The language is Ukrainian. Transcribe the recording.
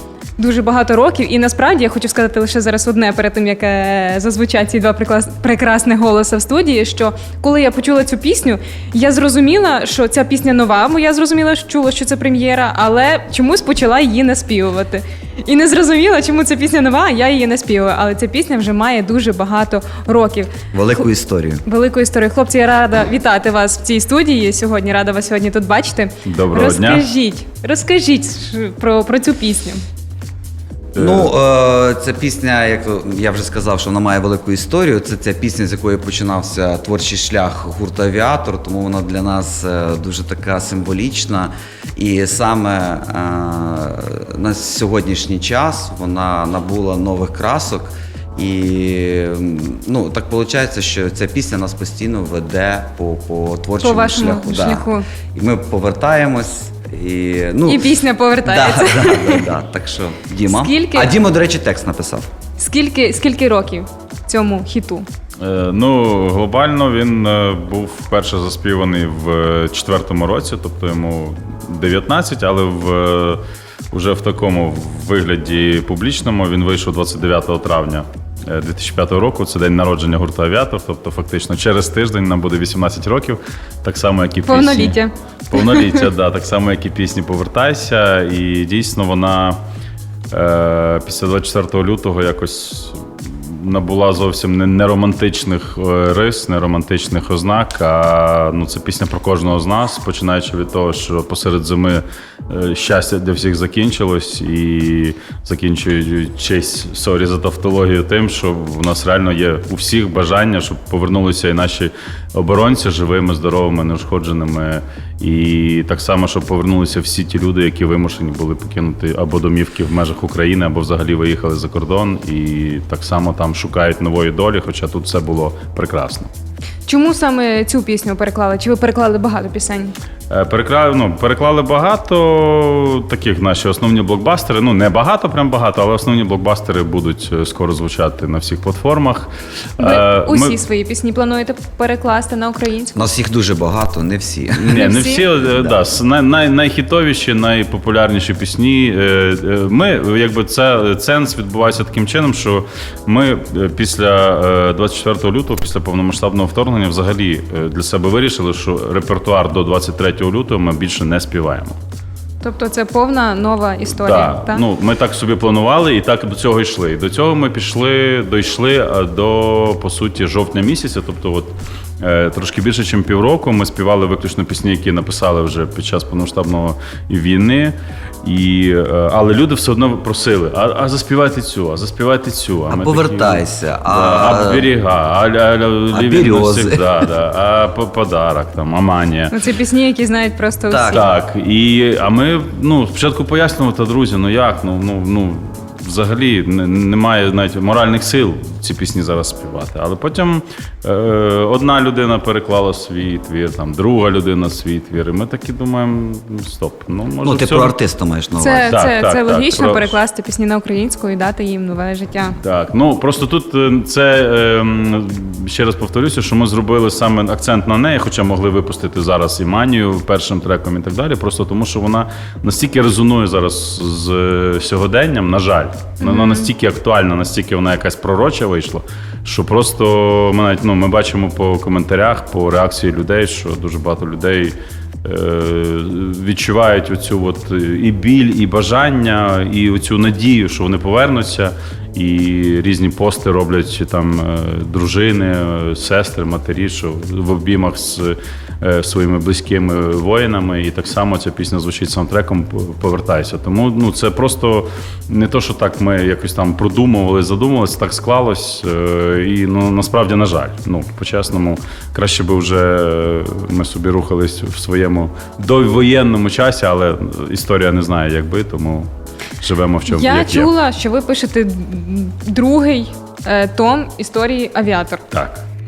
Дуже багато років, і насправді я хочу сказати лише зараз одне перед тим, як е, зазвучать ці два прекрасних голоса в студії. Що коли я почула цю пісню, я зрозуміла, що ця пісня нова, бо я зрозуміла, що чула, що це прем'єра, але чомусь почала її наспівувати. І не зрозуміла, чому ця пісня нова, я її наспіваю. Але ця пісня вже має дуже багато років. Велику історію. Велику історію. Хлопці, я рада вітати вас в цій студії сьогодні. Рада вас сьогодні тут бачити. Доброго дня. розкажіть, розкажіть про, про цю пісню. Ну, е, ця пісня, як я вже сказав, що вона має велику історію. Це ця пісня, з якої починався творчий шлях гурту Авіатор, тому вона для нас е, дуже така символічна. І саме е, на сьогоднішній час вона набула нових красок. І ну так виходить, що ця пісня нас постійно веде по, по творчому По вашому шляху. да. І ми повертаємось. І, ну, І пісня повертається. Да, да, да, да. Так що, Діма. Скільки? А Діма, до речі, текст написав. Скільки, скільки років цьому хіту? Е, Ну, глобально він е, був вперше заспіваний в е, четвертому році, тобто йому 19, але в, е, уже в такому вигляді публічному він вийшов 29 травня. Е, 2005 року це день народження гурту Авіатор, тобто фактично через тиждень нам буде 18 років, так само, як і пісні. Повноліття. Повноліття, да, так само, як і пісні Повертайся. І дійсно вона е, після 24 лютого якось набула зовсім не, не романтичних е, рис, не романтичних ознак. А ну, це пісня про кожного з нас, починаючи від того, що посеред зими е, щастя для всіх закінчилось, і закінчуючись сорі за тавтологію, тим, що в нас реально є у всіх бажання, щоб повернулися і наші оборонці живими, здоровими, неушкодженими. І так само, щоб повернулися всі ті люди, які вимушені були покинути або домівки в межах України, або взагалі виїхали за кордон, і так само там шукають нової долі, хоча тут все було прекрасно. Чому саме цю пісню переклали? Чи ви переклали багато пісень? Е, Перекла... Ну, переклали багато таких наші основні блокбастери. Ну, не багато, прям багато, але основні блокбастери будуть е, скоро звучати на всіх платформах. Ви Е, усі ми- свої пісні плануєте перекласти на У українську? нас їх дуже багато, не всі. Ні, не всі? всі, е, да. най, най, найхітовіші, найпопулярніші пісні. Ми, якби це ценз відбувається таким чином, що ми після е, 24 лютого, після повномасштабного вторгнення, взагалі для себе вирішили, що репертуар до 23 лютого ми більше не співаємо. Тобто це повна нова історія. Так, та? ну ми так собі планували і так до цього йшли. І до цього ми пішли, дійшли е, до по суті жовтня місяця. Тобто, от трошки більше, ніж півроку, ми співали виключно пісні, які написали вже під час повномасштабної війни. І, е, але люди все одно просили: а, а заспівайте цю, а заспівайте цю. А ми повертайся, такі, а- да, а берега, а, а, А «Living берези». да, а по- подарок, там, Аманія. Ну, це пісні, які знають просто Так. усі. Так, і а ми ну спочатку пояснювали, та друзі, ну як, ну ну ну взагалі немає навіть моральних сил ці пісні зараз співати. Але потім е, одна людина переклала свій твір, там друга людина свій твір. І ми такі думаємо, ну, стоп. Ну може Ну, ти в цьому- про артиста маєш на увазі. Це, Так, це, так, це так, логічно про- перекласти пісні на українську і дати їм нове життя. Так, ну просто тут е, це е, ще раз повторюся, що ми зробили саме акцент на неї, хоча могли випустити зараз і манію першим треком і так далі. Просто тому, що вона настільки резонує зараз з сьогоденням, на жаль, вона настільки актуальна, настільки вона якась пророча вийшла, що просто ми навіть ну, ми бачимо по коментарях, по реакції людей, що дуже багато людей. е, Відчувають оцю от е, і біль, і бажання, і оцю надію, що вони повернуться, і різні пости роблять там е, дружини, сестри, матері, що в обіймах з своїми близькими воїнами. І так само ця пісня звучить саундтреком Повертайся. Тому ну це просто не то, що так ми якось там продумували, задумували, це так склалось. е, І ну насправді, на жаль, ну по-чесному, краще би вже е, ми собі рухались в своєму довоєнному часі, але історія не знає, як би, тому живемо в чому. Я як є. чула, що ви пишете другий е, том історії Авіатор. Так.